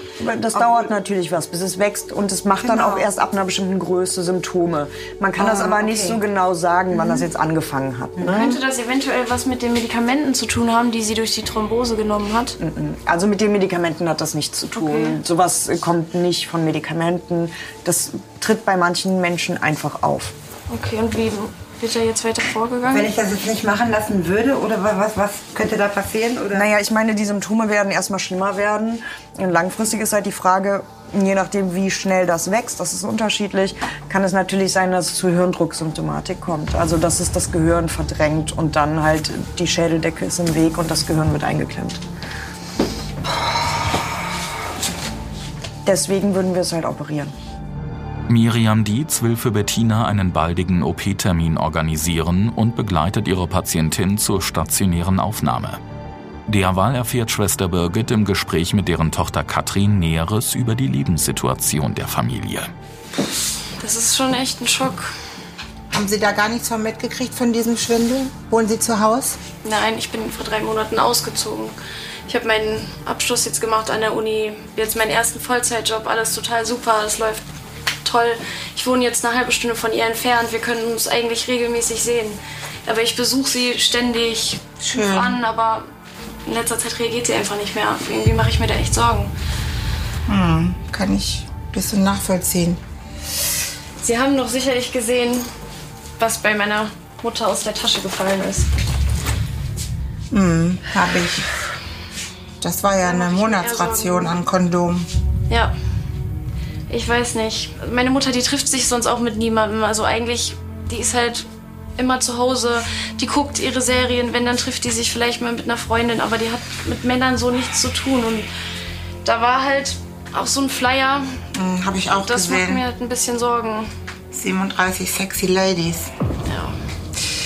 Das dauert natürlich was, bis es wächst und es macht dann Genau. auch erst ab einer bestimmten Größe Symptome. Man kann das Ah, aber nicht okay. so genau sagen, wann das jetzt angefangen hat. Ne? Könnte das eventuell was mit den Medikamenten zu tun haben, die sie durch die Thrombose genommen hat? Also mit den Medikamenten hat das nichts zu tun. Okay. Sowas kommt nicht von Medikamenten. Das tritt bei manchen Menschen einfach auf. Okay, und wie wird er jetzt weiter vorgegangen? Wenn ich das jetzt nicht machen lassen würde, oder wa- was, was könnte da passieren? Oder? Naja, ich meine, die Symptome werden erstmal schlimmer werden. Und langfristig ist halt die Frage, je nachdem, wie schnell das wächst, das ist unterschiedlich, kann es natürlich sein, dass es zu Hirndrucksymptomatik kommt. Also, dass es das Gehirn verdrängt und dann halt die Schädeldecke ist im Weg und das Gehirn wird eingeklemmt. Deswegen würden wir es halt operieren. Miriam Dietz will für Bettina einen baldigen OP-Termin organisieren und begleitet ihre Patientin zur stationären Aufnahme. Derweil erfährt Schwester Birgit im Gespräch mit deren Tochter Katrin Näheres über die Lebenssituation der Familie. Das ist schon echt ein Schock. Haben Sie da gar nichts von mitgekriegt von diesem Schwindel? Wohnen Sie zu Hause? Nein, ich bin vor drei Monaten ausgezogen. Ich habe meinen Abschluss jetzt gemacht an der Uni, jetzt meinen ersten Vollzeitjob, alles total super, es läuft toll. Ich wohne jetzt eine halbe Stunde von ihr entfernt, wir können uns eigentlich regelmäßig sehen. Aber ich besuche sie ständig Schön. an, aber in letzter Zeit reagiert sie einfach nicht mehr. Irgendwie mache ich mir da echt Sorgen. Hm, kann ich ein bisschen nachvollziehen. Sie haben doch sicherlich gesehen, was bei meiner Mutter aus der Tasche gefallen ist. Hm, habe ich. Das war ja eine Monatsration an Kondom. Ja. Ich weiß nicht. Meine Mutter, die trifft sich sonst auch mit niemandem. Also eigentlich, die ist halt immer zu Hause. Die guckt ihre Serien. Wenn, dann trifft die sich vielleicht mal mit einer Freundin. Aber die hat mit Männern so nichts zu tun. Und da war halt auch so ein Flyer. Hm, habe ich auch Das macht gesehen. mir halt ein bisschen Sorgen. 37 sexy Ladies. Ja.